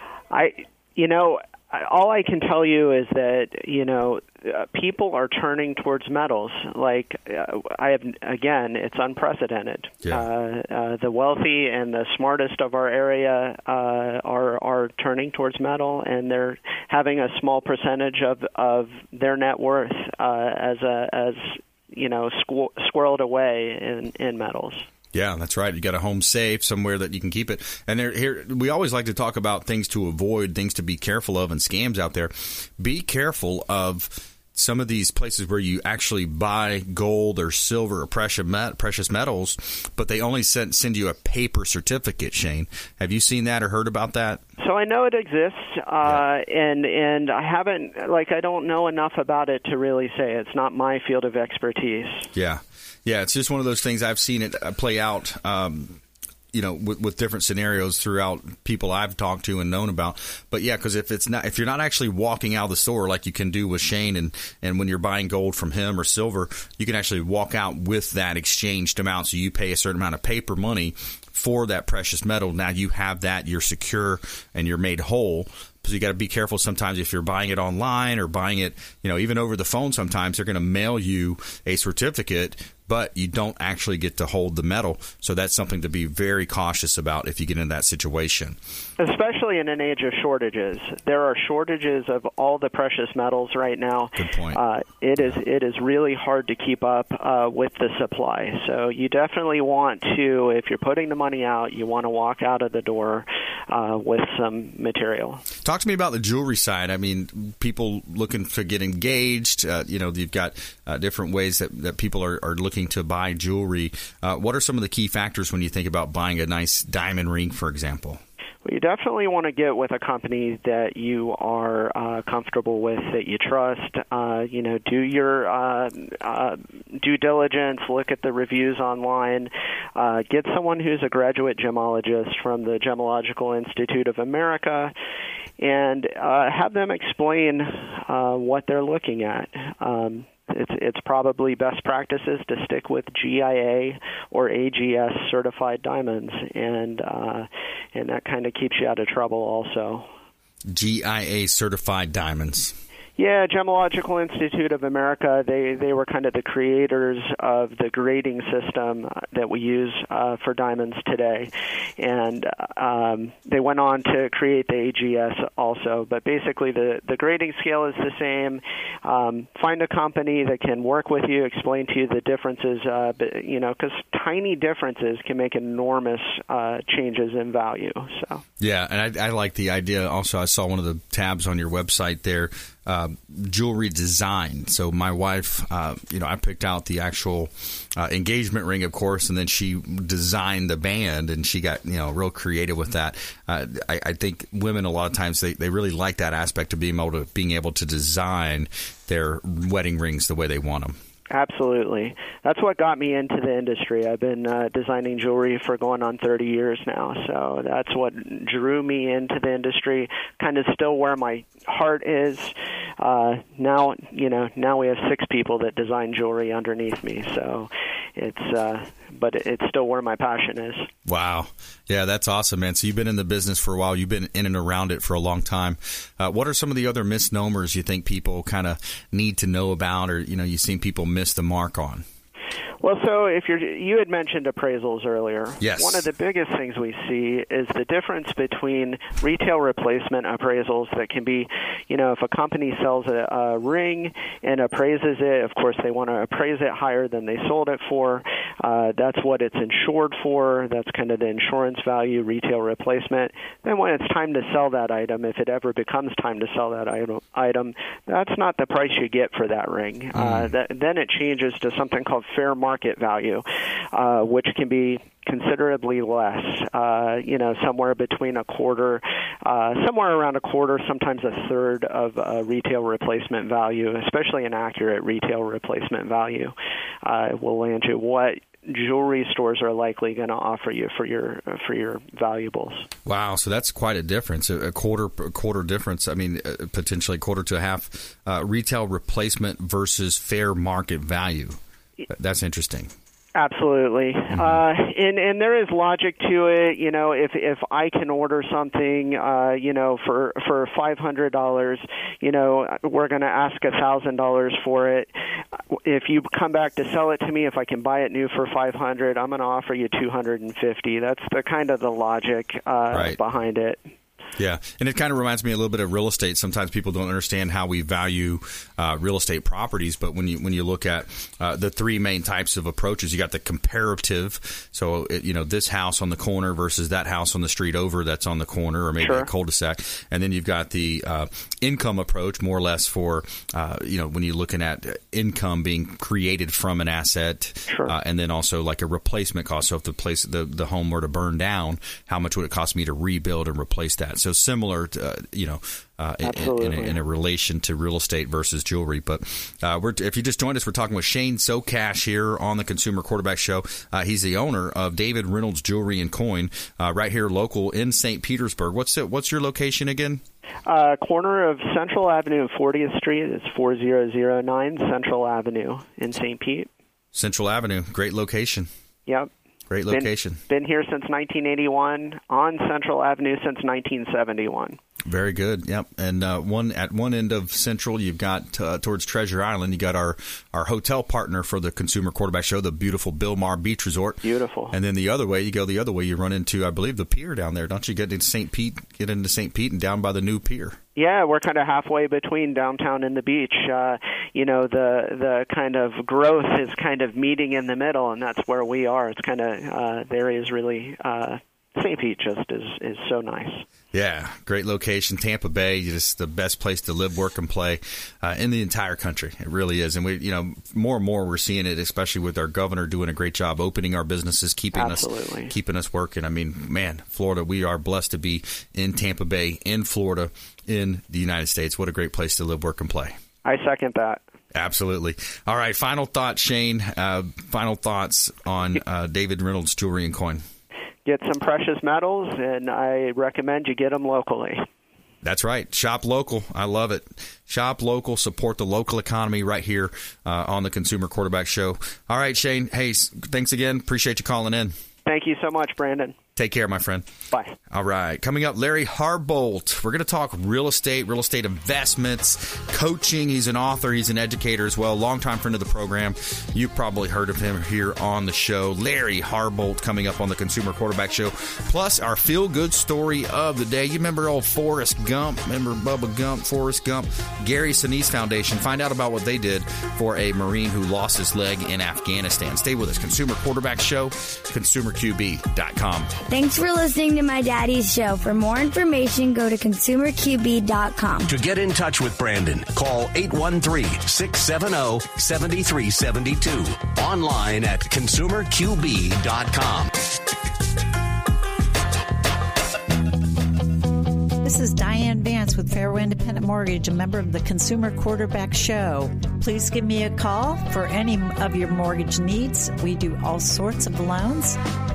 I, you know, all I can tell you is that you know uh, people are turning towards metals. Like uh, I have again, it's unprecedented. Yeah. Uh, uh, the wealthy and the smartest of our area uh, are are turning towards metal, and they're having a small percentage of of their net worth uh, as a as you know squ- squirreled away in in metals. Yeah, that's right. You got a home safe somewhere that you can keep it. And there, here we always like to talk about things to avoid, things to be careful of, and scams out there. Be careful of some of these places where you actually buy gold or silver or precious precious metals, but they only send send you a paper certificate. Shane, have you seen that or heard about that? So I know it exists, uh, and and I haven't like I don't know enough about it to really say it's not my field of expertise. Yeah, yeah, it's just one of those things I've seen it uh, play out. Um, you know, with, with, different scenarios throughout people I've talked to and known about. But yeah, because if it's not, if you're not actually walking out of the store like you can do with Shane, and and when you're buying gold from him or silver, you can actually walk out with that exchanged amount. So you pay a certain amount of paper money for that precious metal. Now you have that, you're secure, and you're made whole. So you got to be careful sometimes if you're buying it online or buying it, you know, even over the phone. Sometimes they're going to mail you a certificate, but you don't actually get to hold the metal. So that's something to be very cautious about if you get in that situation. Especially in an age of shortages, there are shortages of all the precious metals right now. Good point. Uh, it is it is really hard to keep up uh, with the supply. So you definitely want to, if you're putting the money out, you want to walk out of the door uh, with some material. Talk to me about the jewelry side. I mean, people looking to get engaged. Uh, you know, you've got uh, different ways that, that people are, are looking to buy jewelry. Uh, what are some of the key factors when you think about buying a nice diamond ring, for example? Well, you definitely want to get with a company that you are uh, comfortable with, that you trust. Uh, you know, do your uh, uh, due diligence, look at the reviews online, uh, get someone who's a graduate gemologist from the Gemological Institute of America, and uh, have them explain uh, what they're looking at. Um, it's it's probably best practices to stick with GIA or AGS certified diamonds, and uh, and that kind of keeps you out of trouble also. GIA certified diamonds. Yeah, Gemological Institute of America. They they were kind of the creators of the grading system that we use uh, for diamonds today, and um, they went on to create the AGS also. But basically, the the grading scale is the same. Um, find a company that can work with you, explain to you the differences. Uh, you know, because tiny differences can make enormous uh, changes in value. So yeah, and I, I like the idea. Also, I saw one of the tabs on your website there uh, jewelry design. So my wife, uh, you know, I picked out the actual uh, engagement ring, of course, and then she designed the band, and she got you know real creative with that. Uh, I, I, think women a lot of times they, they really like that aspect of being able to being able to design their wedding rings the way they want them. Absolutely. That's what got me into the industry. I've been uh, designing jewelry for going on 30 years now. So that's what drew me into the industry, kind of still where my heart is. Uh, now, you know, now we have six people that design jewelry underneath me. So it's uh, but it's still where my passion is. Wow, yeah, that's awesome, man. So you've been in the business for a while. You've been in and around it for a long time. Uh, what are some of the other misnomers you think people kind of need to know about, or you know, you've seen people miss the mark on? Well, so if you're, you had mentioned appraisals earlier. Yes. One of the biggest things we see is the difference between retail replacement appraisals that can be, you know, if a company sells a, a ring and appraises it, of course they want to appraise it higher than they sold it for. Uh, that's what it's insured for. That's kind of the insurance value, retail replacement. Then when it's time to sell that item, if it ever becomes time to sell that item, item that's not the price you get for that ring. Uh, mm. Uh, that, then it changes to something called fair market market value, uh, which can be considerably less. Uh, you know, somewhere between a quarter, uh, somewhere around a quarter, sometimes a third of retail replacement value, especially an accurate retail replacement value, uh, will land you what jewelry stores are likely going to offer you for your for your valuables. Wow, so that's quite a difference, a quarter a quarter difference. I mean, uh, potentially a quarter to a half uh, retail replacement versus fair market value. That's interesting. Absolutely, mm-hmm. uh, and and there is logic to it. You know, if if I can order something, uh, you know, for for five hundred dollars, you know, we're going to ask a thousand dollars for it. If you come back to sell it to me, if I can buy it new for five hundred, I'm going to offer you two hundred and fifty. That's the kind of the logic uh, right. behind it. Yeah, and it kind of reminds me a little bit of real estate. Sometimes people don't understand how we value uh, real estate properties, but when you when you look at uh, the three main types of approaches, you got the comparative. So it, you know this house on the corner versus that house on the street over that's on the corner, or maybe sure. a cul-de-sac, and then you've got the uh, income approach, more or less for uh, you know when you're looking at income being created from an asset, sure. Uh, and then also like a replacement cost. So if the place the the home were to burn down, how much would it cost me to rebuild and replace that? So similar, to, uh, you know, uh, in, in, a, in, a, relation to real estate versus jewelry. But uh, if you just joined us, we're talking with Shane Socash here on the Consumer Quarterback Show. Uh, he's the owner of David Reynolds Jewelry and Coin, uh, right here local in St. Petersburg. What's it, what's your location again? Uh, corner of Central Avenue and 40th Street. It's 4009 Central Avenue in St. Pete. Central Avenue, great location. Yep. Great location. Been, been, here since 1981, on Central Avenue since 1971. Very good. Yep. And uh, one at one end of Central, you've got uh, towards Treasure Island. You got our our hotel partner for the Consumer Quarterback Show, the beautiful Bilmar Beach Resort. Beautiful. And then the other way, you go the other way, you run into, I believe, the pier down there. Don't you get into St. Pete? Get into St. Pete and down by the new pier. Yeah, we're kind of halfway between downtown and the beach. Uh, you know, the the kind of growth is kind of meeting in the middle, and that's where we are. It's kind of uh, the area is really uh, St. Pete just is is so nice. Yeah, great location, Tampa Bay, just the best place to live, work, and play uh, in the entire country. It really is, and we, you know, more and more we're seeing it, especially with our governor doing a great job opening our businesses, keeping Absolutely. us keeping us working. I mean, man, Florida, we are blessed to be in Tampa Bay, in Florida, in the United States. What a great place to live, work, and play. I second that. Absolutely. All right. Final thoughts, Shane. Uh, final thoughts on uh, David Reynolds Jewelry and Coin. Get some precious metals, and I recommend you get them locally. That's right. Shop local. I love it. Shop local. Support the local economy right here uh, on the Consumer Quarterback Show. All right, Shane. Hey, thanks again. Appreciate you calling in. Thank you so much, Brandon. Take care, my friend. Bye. All right. Coming up, Larry Harbolt. We're going to talk real estate, real estate investments, coaching. He's an author, he's an educator as well, longtime friend of the program. You've probably heard of him here on the show. Larry Harbolt coming up on the Consumer Quarterback Show. Plus, our feel good story of the day. You remember old Forrest Gump? Remember Bubba Gump, Forrest Gump? Gary Sinise Foundation. Find out about what they did for a Marine who lost his leg in Afghanistan. Stay with us. Consumer Quarterback Show, consumerqb.com. Thanks for listening to my daddy's show. For more information, go to consumerqb.com. To get in touch with Brandon, call 813 670 7372. Online at consumerqb.com. This is Diane Vance with Fairway Independent Mortgage, a member of the Consumer Quarterback Show. Please give me a call for any of your mortgage needs. We do all sorts of loans.